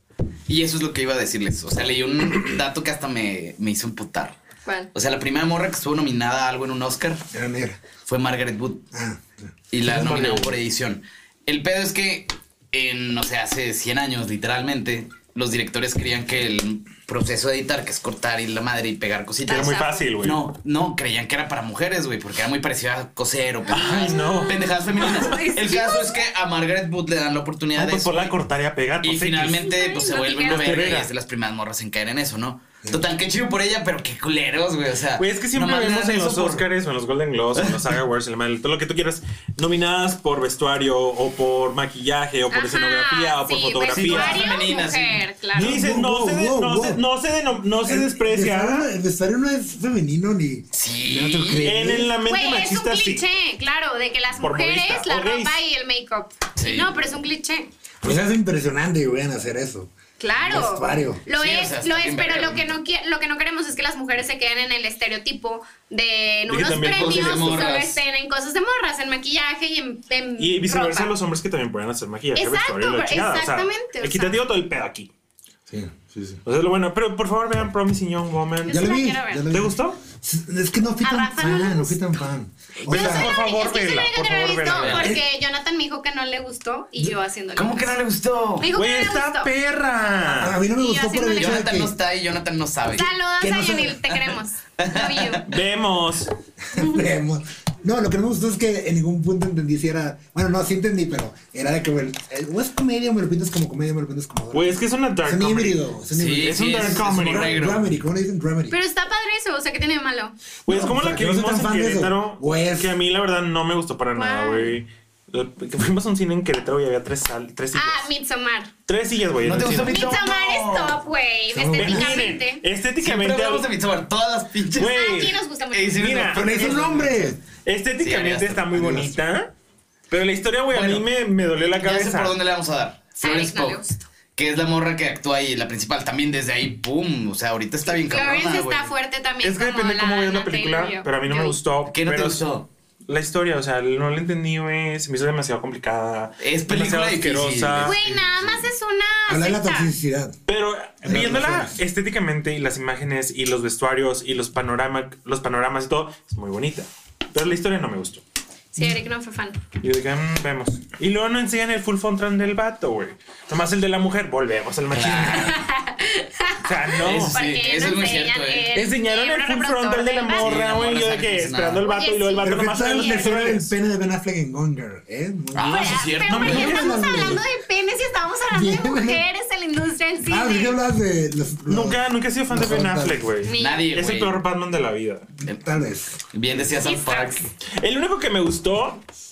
Y eso es lo que iba a decirles. O sea, leí un dato que hasta me, me hizo emputar. ¿Cuál? O sea, la primera morra que estuvo nominada a algo en un Oscar Era negra. fue Margaret Wood. Ah, Y la Sí, nominaron Margaret. por edición. El pedo es que, en, no sé, hace 100 años, literalmente, los directores creían que el proceso de editar, que es cortar y la madre y pegar cositas. Era muy Pasa. fácil, güey. No, no, creían que era para mujeres, güey, porque era muy parecido a coser o pendejadas, Ay, no. pendejadas femeninas. Ay, El sí. caso es que a Margaret Wood le dan la oportunidad Ah, de pues eso, por la cortar y a pegar. y pues, X. finalmente, Ay, pues no se vuelve una digas. verga y Verga. es de las primeras morras en caer en eso, ¿no? Total, qué chido por ella, pero qué culeros, güey. O sea, Güey, es que siempre nomás le vemos dan en eso los por- Oscars, o en los Golden Globes, o en los Saga Awards, en la madre, todo lo que tú quieras, nominadas por vestuario, o por maquillaje, o por Ajá, escenografía, o por sí, pues, fotografía. vestuario, Femenina, sí. mujer, Y claro. dices, no Wow, se de- wow, no wow. Eh, se- no se denom- no se desprecia. El vestuario no es femenino ni. Sí. ni otro cree. En, en la mente Güey, es un machista, sí. cliché, claro, de que las Por mujeres, modista, la o gays. ropa y el make-up. Sí. No, pero es un cliché. Pues es impresionante, güey, en hacer eso. Claro. Vestuario. Lo Sí, o es, sea, está lo es, bien pero verga, lo que no qui- lo que no queremos es que las mujeres se queden en el estereotipo de en De que unos también premios cosas de y solo morras. estén en cosas de morras, en maquillaje y en, en Y viceversa, ropa. los hombres que también pueden hacer maquillaje, Exacto, vestuario, y la pero- chingada. o sea, exactamente, o equitativo todo el pedo aquí. Sí, sí, sí. O sea, es lo bueno. Pero por favor, vean Promising Young Woman. Ya lo sí la vi. quiero ver. ya lo ¿Te vi. gustó? Es que no fui A tan Rafa no le fan, no fui tan fan. O Yo Vela, soy la sea, por única- favor, es que soy vela, la única por que no la he favor, visto vela, vela. porque Jonathan me dijo que no le gustó y yo haciéndole. ¿Cómo que no le gustó? Me dijo Güey, que no le esta gustó. a perra. mí no me Y yo gustó por el haciéndole- hecho de Jonathan que. no está y Jonathan no sabe. que no Saludos a se- Yonil, te queremos. Love you. Vemos. Vemos. No, lo que no me gustó es que en ningún punto entendí si era. Bueno, no, sí entendí, pero era de que, güey, eh, o es comedia, me lo pintas como comedia, me lo pintas como. drama. Güey, es que es una dark Es un comedy. híbrido. Es un Sí, híbrido. Es un sí, dark es- es comedy. humor negro. Dramedy, ¿cómo le dicen dramedy? Pero está padre eso, o sea, ¿qué tiene de malo? Güey, es No, Pues, como para la que que no soy vimos tan en fan de eso. Querétaro. O es- Que a mí, la verdad, no me gustó para nada, ¿Cuál? güey. Lo- que Fuimos a un cine en Querétaro y había tres, sal- tres sillas. Ah, Midsommar. tres sillas, güey. en ¿No el te gustó cine. Midsommar? Midsommar es top, güey, Está muy buena. Miren, eh, estéticamente. Siempre estéticamente, hablamos de Midsommar, todas las pinches. Güey. Aquí nos gusta mucho. Eh, sí, Mira, no, Pero le hice un nombre. estéticamente Sí, está muy Arias. bonita. Pero la historia, güey, a Bueno, mí me, me dolió la Ya sé cabeza. por dónde le vamos a dar. Florence Alex no le Pugh, gustó. que es la morra que actúa ahí, la principal. También desde ahí, pum. O sea, ahorita está bien cabrona, Florence está güey. fuerte también. Es que como depende cómo veas la Anna película, Taylor-Joy. pero a mí no me gustó. ¿Qué no te pero gustó? La historia, o sea, no la entendí, güey. Se me hizo demasiado complicada. Es demasiado película difícil, asquerosa. Güey, nada más es Hablar de una la secta. toxicidad. Pero Pero viéndola no sé. estéticamente y las imágenes y los vestuarios y los panoramas, los panoramas y todo, es muy bonita. Pero la historia no me gustó. Sí, Eric no fue fan. Y yo dije, "Mm, vemos. Y luego no enseñan el full frontal del vato, güey. Nomás el de la mujer, volvemos al machismo. O sea, Eso sí. no. Porque eso no es muy enseñan cierto, eh. el Enseñaron el miembro full reproductor frontal de la del vato. morra, güey. Yo de Sí, que la morra esperando el sale vato y luego el vato Pero ¿qué nomás sale tal los le suena el pectorales. pene de Ben Affleck en Gone Girl? ¿Eh? Muy- Ah, Pero, sí, es cierto, pero ¿por qué hombre. estamos hablando de penes y estábamos hablando de Bien. mujeres en la industria del Ah, ¿de qué cine? hablas de los, los- Nunca, nunca he sido fan de los Ben frontales? Affleck, güey. Ni- Nadie, Es el güey. peor Batman de la vida. Tal vez. Bien decía South Park. El único que me gustó